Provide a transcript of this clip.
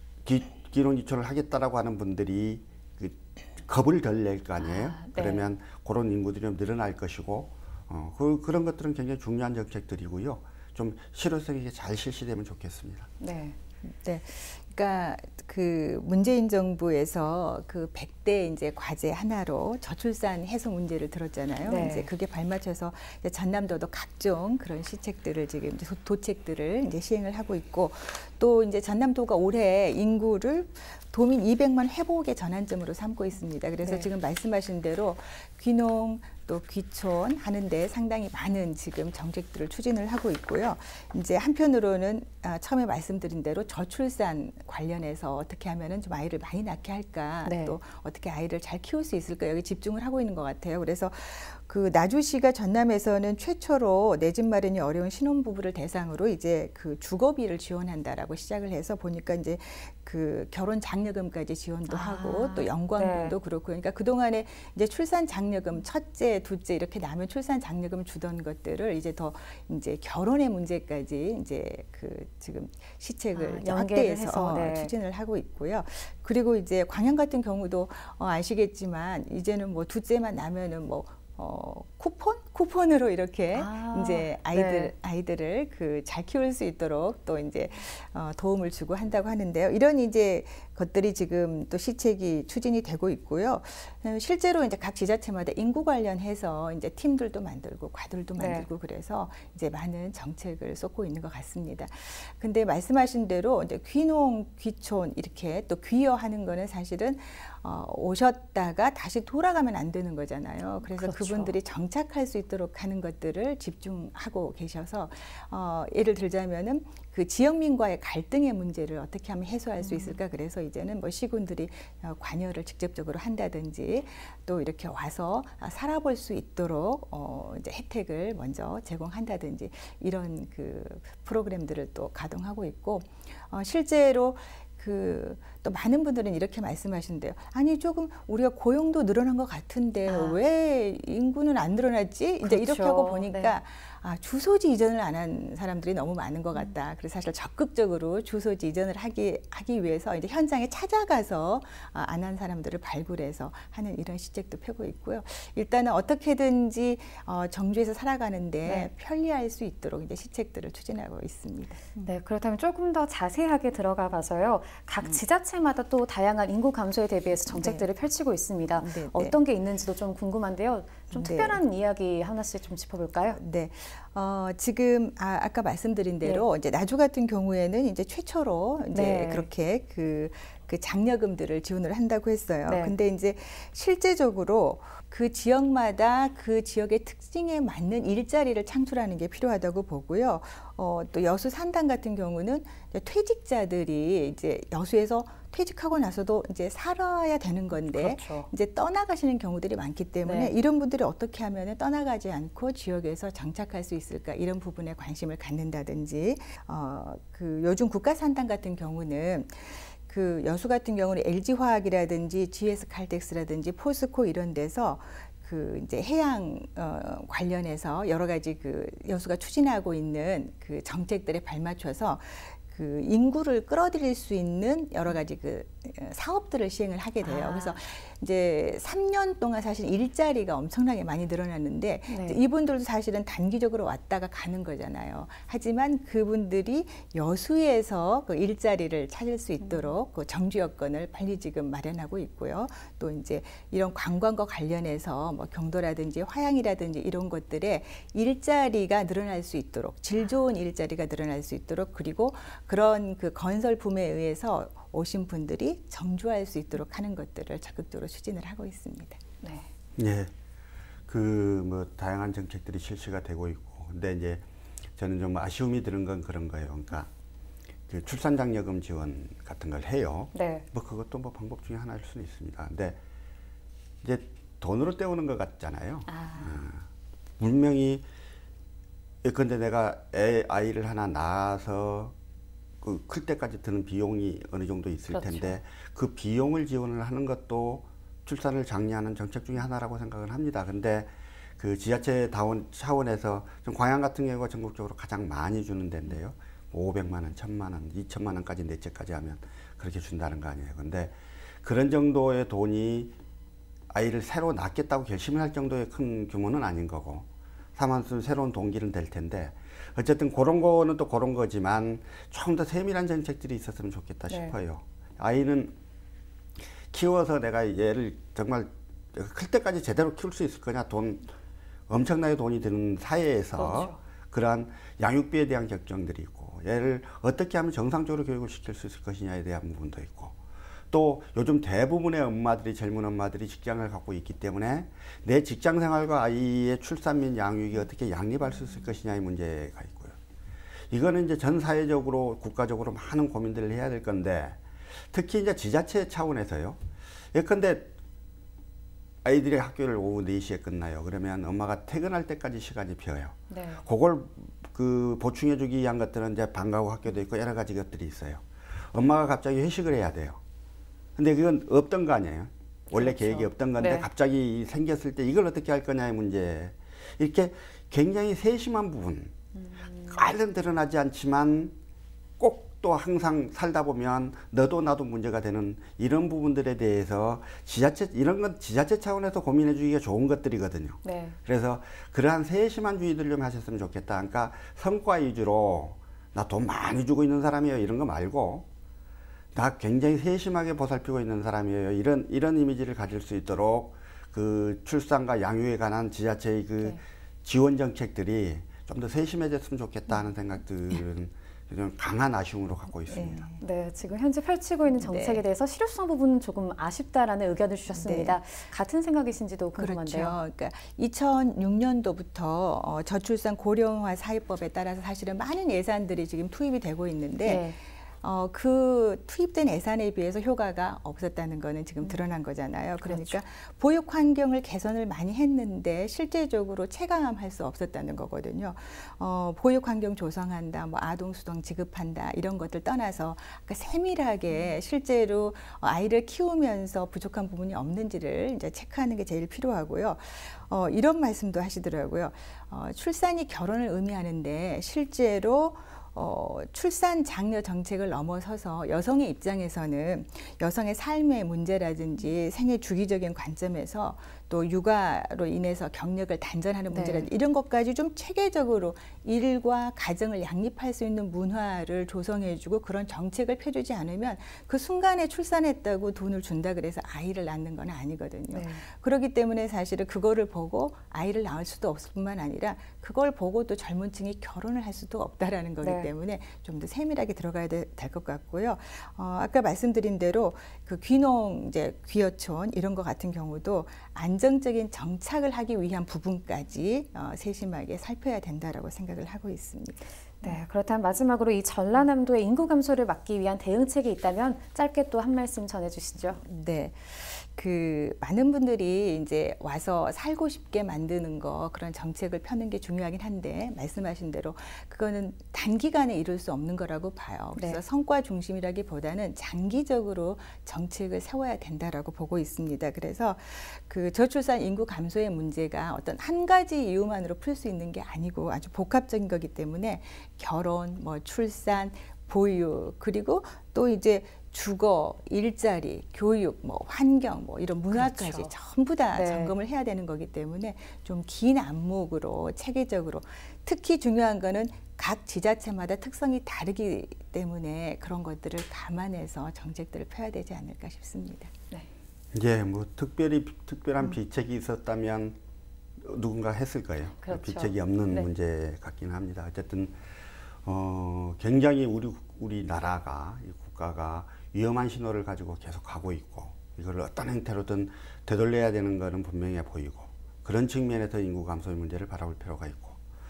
기, 기농기촌을 하겠다라고 하는 분들이 그 겁을 덜 낼 거 아니에요. 아, 네. 그러면 그런 인구들이 좀 늘어날 것이고, 어, 그, 그런 것들은 굉장히 중요한 정책들이고요. 좀 실효성 있게 잘 실시되면 좋겠습니다. 네. 네. 그러니까 그 문재인 정부에서 그 100대 이제 과제 하나로 저출산 해소 문제를 들었잖아요. 네. 이제 그게 발맞춰서 이제 전남도도 각종 그런 시책들을 지금 도책들을 이제 시행을 하고 있고 또 이제 전남도가 올해 인구를 도민 200만 회복의 전환점으로 삼고 있습니다. 그래서 네. 지금 말씀하신 대로 귀농 또 귀촌 하는데 상당히 많은 지금 정책들을 추진을 하고 있고요. 이제 한편으로는 아, 처음에 말씀드린 대로 저출산 관련해서 어떻게 하면은 좀 아이를 많이 낳게 할까 네. 또 어떻게 아이를 잘 키울 수 있을까 여기 집중을 하고 있는 것 같아요. 그래서 그 나주시가 전남에서는 최초로 내 집 마련이 어려운 신혼부부를 대상으로 이제 그 주거비를 지원한다라고 시작을 해서 보니까 이제 그 결혼 장려금까지 지원도 아, 하고 또 영광금도 네. 그렇고 그러니까 그 동안에 이제 출산 장려금 첫째, 둘째 이렇게 나면 출산 장려금 주던 것들을 이제 더 이제 결혼의 문제까지 이제 그 지금 시책을 아, 확대해서 네. 추진을 하고 있고요. 그리고 이제 광양 같은 경우도 어, 아시겠지만 이제는 뭐 둘째만 나면은 뭐 어, 쿠폰? 쿠폰으로 이렇게 아, 이제 아이들 네. 아이들을 그 잘 키울 수 있도록 또 이제 어, 도움을 주고 한다고 하는데요. 이런 이제 것들이 지금 또 시책이 추진이 되고 있고요. 실제로 이제 각 지자체마다 인구 관련해서 이제 팀들도 만들고 과들도 네. 만들고 네. 그래서 이제 많은 정책을 쏟고 있는 것 같습니다. 근데 말씀하신 대로 이제 귀농, 귀촌 이렇게 또 귀여하는 거는 사실은 어, 오셨다가 다시 돌아가면 안 되는 거잖아요. 그래서 그렇죠. 그분들이 정 착할 수 있도록 하는 것들을 집중하고 계셔서 어, 예를 들자면은 그 지역민과의 갈등의 문제를 어떻게 하면 해소할 수 음. 있을까 그래서 이제는 뭐 시군들이 어, 관여를 직접적으로 한다든지 또 이렇게 와서 살아볼 수 있도록 어 이제 혜택을 먼저 제공한다든지 이런 그 프로그램들을 또 가동하고 있고 어 실제로 그 또 많은 분들은 이렇게 말씀하시는데요. 아니 조금 우리가 고용도 늘어난 것 같은데 아. 왜 인구는 안 늘어났지? 그렇죠. 이제 이렇게 하고 그렇죠. 보니까 네. 아, 주소지 이전을 안 한 사람들이 너무 많은 것 같다. 그래서 사실 적극적으로 주소지 이전을 하기 하기 위해서 이제 현장에 찾아가서 아, 안한 사람들을 발굴해서 하는 이런 시책도 펴고 있고요. 일단은 어떻게든지 어, 정주에서 살아가는데 네. 편리할 수 있도록 이제 시책들을 추진하고 있습니다. 네, 그렇다면 조금 더 자세하게 들어가 봐서요. 각 음. 지자체마다 또 다양한 인구 감소에 대비해서 정책들을 네. 펼치고 있습니다. 네, 네. 어떤 게 있는지도 좀 궁금한데요. 좀 네. 특별한 이야기 하나씩 좀 짚어볼까요? 네. 어, 지금 아, 아까 말씀드린 대로 네. 이제 나주 같은 경우에는 이제 최초로 이제 네. 그렇게 그, 그 장려금들을 지원을 한다고 했어요. 네. 근데 이제 실제적으로 그 지역마다 그 지역의 특징에 맞는 일자리를 창출하는 게 필요하다고 보고요. 어, 또 여수 산당 같은 경우는 퇴직자들이 이제 여수에서 퇴직하고 나서도 이제 살아야 되는 건데 그렇죠. 이제 떠나가시는 경우들이 많기 때문에 네. 이런 분들이 어떻게 하면 떠나가지 않고 지역에서 정착할 수 있을까 이런 부분에 관심을 갖는다든지 어, 그 요즘 국가 산당 같은 경우는 그 여수 같은 경우는 LG 화학이라든지 GS 칼텍스라든지 포스코 이런 데서 그 이제 해양 어, 관련해서 여러 가지 그 여수가 추진하고 있는 그 정책들에 발맞춰서 그 인구를 끌어들일 수 있는 여러 가지 그 어, 사업들을 시행을 하게 돼요. 아. 그래서 이제 3년 동안 사실 일자리가 엄청나게 많이 늘어났는데 네. 이분들도 사실은 단기적으로 왔다가 가는 거잖아요. 하지만 그분들이 여수에서 그 일자리를 찾을 수 있도록 음. 그 정주 여건을 빨리 지금 마련하고 있고요. 또 이제 이런 관광과 관련해서 뭐 경도라든지 화양이라든지 이런 것들에 일자리가 늘어날 수 있도록 질 좋은 일자리가 늘어날 수 있도록 그리고 그런 그 건설 붐에 의해서 오신 분들이 정주할 수 있도록 하는 것들을 적극적으로 추진을 하고 있습니다. 네. 네. 그뭐 다양한 정책들이 실시가 되고 있고, 근데 이제 저는 좀 아쉬움이 드는 건 그런 거예요. 그러니까 그 출산장려금 지원 같은 걸 해요. 네. 뭐 그것도 뭐 방법 중에 하나일 수는 있습니다. 근데 이제 돈으로 때우는 것 같잖아요. 아. 어. 분명히 근데 내가 애 아이를 하나 낳아서 그 클 때까지 드는 비용이 어느 정도 있을 그렇죠. 텐데 그 비용을 지원을 하는 것도 출산을 장려하는 정책 중의 하나라고 생각을 합니다. 근데 그 지자체 다원 차원에서 좀 광양 같은 경우가 전국적으로 가장 많이 주는 데인데요. 500만 뭐 원, 1000만 원, 2000만 원까지 넷째까지 하면 그렇게 준다는 거 아니에요. 근데 그런 정도의 돈이 아이를 새로 낳겠다고 결심을 할 정도의 큰 규모는 아닌 거고 사만수 새로운 동기는 될 텐데 어쨌든 그런 거는 또 그런 거지만 좀더 세밀한 정책들이 있었으면 좋겠다 네. 싶어요. 아이는 키워서 내가 얘를 정말 클 때까지 제대로 키울 수 있을 거냐 돈 엄청나게 돈이 드는 사회에서 그렇죠. 그러한 양육비에 대한 결정들이 있고 얘를 어떻게 하면 정상적으로 교육을 시킬 수 있을 것이냐에 대한 부분도 있고 또 요즘 대부분의 엄마들이 젊은 엄마들이 직장을 갖고 있기 때문에 내 직장 생활과 아이의 출산 및 양육이 어떻게 양립할 수 있을 것이냐의 문제가 있고요. 이거는 이제 전 사회적으로 국가적으로 많은 고민들을 해야 될 건데 특히 이제 지자체 차원에서요. 예컨대 아이들이 학교를 오후 4시에 끝나요. 그러면 엄마가 퇴근할 때까지 시간이 비어요. 네. 그걸 그 보충해 주기 위한 것들은 이제 방과 후 학교도 있고 여러 가지 것들이 있어요. 엄마가 갑자기 회식을 해야 돼요. 근데 그건 없던 거 아니에요. 원래 그렇죠. 계획이 없던 건데 네. 갑자기 생겼을 때 이걸 어떻게 할 거냐의 문제. 이렇게 굉장히 세심한 부분. 음. 깔은 드러나지 않지만 꼭 또 항상 살다 보면 너도 나도 문제가 되는 이런 부분들에 대해서 지자체 이런 건 지자체 차원에서 고민해 주기가 좋은 것들이거든요. 네. 그래서 그러한 세심한 주의들 좀 하셨으면 좋겠다. 그러니까 성과 위주로 나 돈 많이 주고 있는 사람이에요. 이런 거 말고 나 굉장히 세심하게 보살피고 있는 사람이에요. 이런 이런 이미지를 가질 수 있도록 그 출산과 양육에 관한 지자체의 그 네. 지원 정책들이 좀 더 세심해졌으면 좋겠다 하는 생각들은 좀 강한 아쉬움으로 갖고 있습니다. 네, 네 지금 현재 펼치고 있는 정책에 네. 대해서 실효성 부분은 조금 아쉽다라는 의견을 주셨습니다. 네. 같은 생각이신지도 궁금한데요. 그렇죠. 그러니까 2006년도부터 어, 저출산 고령화 사회법에 따라서 사실은 많은 예산들이 지금 투입이 되고 있는데 네. 어, 그 투입된 예산에 비해서 효과가 없었다는 거는 지금 음. 드러난 거잖아요. 그러니까 그렇죠. 보육 환경을 개선을 많이 했는데 실제적으로 체감할 수 없었다는 거거든요. 어, 보육 환경 조성한다, 뭐 아동 수당 지급한다 이런 것들 떠나서 그러니까 세밀하게 음. 실제로 아이를 키우면서 부족한 부분이 없는지를 이제 체크하는 게 제일 필요하고요. 어, 이런 말씀도 하시더라고요. 어, 출산이 결혼을 의미하는데 실제로 어, 출산 장려 정책을 넘어서서 여성의 입장에서는 여성의 삶의 문제라든지 생애 주기적인 관점에서 또 육아로 인해서 경력을 단절하는 문제라든지 네. 이런 것까지 좀 체계적으로 일과 가정을 양립할 수 있는 문화를 조성해주고 그런 정책을 펴주지 않으면 그 순간에 출산했다고 돈을 준다 그래서 아이를 낳는 건 아니거든요. 네. 그렇기 때문에 사실은 그거를 보고 아이를 낳을 수도 없을 뿐만 아니라 그걸 보고 또 젊은 층이 결혼을 할 수도 없다라는 거기 네. 때문에 좀 더 세밀하게 들어가야 될 것 같고요. 어, 아까 말씀드린 대로 그 귀농 이제 귀여촌 이런 것 같은 경우도 안 정적인 정착을 하기 위한 부분까지 어, 세심하게 살펴야 된다라고 생각을 하고 있습니다. 네, 그렇다면 마지막으로 이 전라남도의 인구 감소를 막기 위한 대응책이 있다면 짧게 또 한 말씀 전해주시죠. 네. 그 많은 분들이 이제 와서 살고 싶게 만드는 거 그런 정책을 펴는 게 중요하긴 한데 말씀하신 대로 그거는 단기간에 이룰 수 없는 거라고 봐요. 그래서 네. 성과 중심이라기보다는 장기적으로 정책을 세워야 된다라고 보고 있습니다. 그래서 그 저출산 인구 감소의 문제가 어떤 한 가지 이유만으로 풀 수 있는 게 아니고 아주 복합적인 거기 때문에 결혼, 뭐 출산, 보유 그리고 또 이제 주거, 일자리, 교육, 뭐 환경, 뭐 이런 문화까지 그렇죠. 전부 다 네. 점검을 해야 되는 거기 때문에 좀 긴 안목으로 체계적으로 특히 중요한 거는 각 지자체마다 특성이 다르기 때문에 그런 것들을 감안해서 정책들을 펴야 되지 않을까 싶습니다. 네. 예, 뭐 특별히 특별한 음. 비책이 있었다면 누군가 했을 거예요. 그렇죠. 비책이 없는 네. 문제 같긴 합니다. 어쨌든 어, 굉장히 우리 우리나라가 이 국가가 위험한 신호를 가지고 계속 가고 있고 이걸 어떤 형태로든 되돌려야 되는 것은 분명해 보이고 그런 측면에서 인구 감소의 문제를 바라볼 필요가 있고.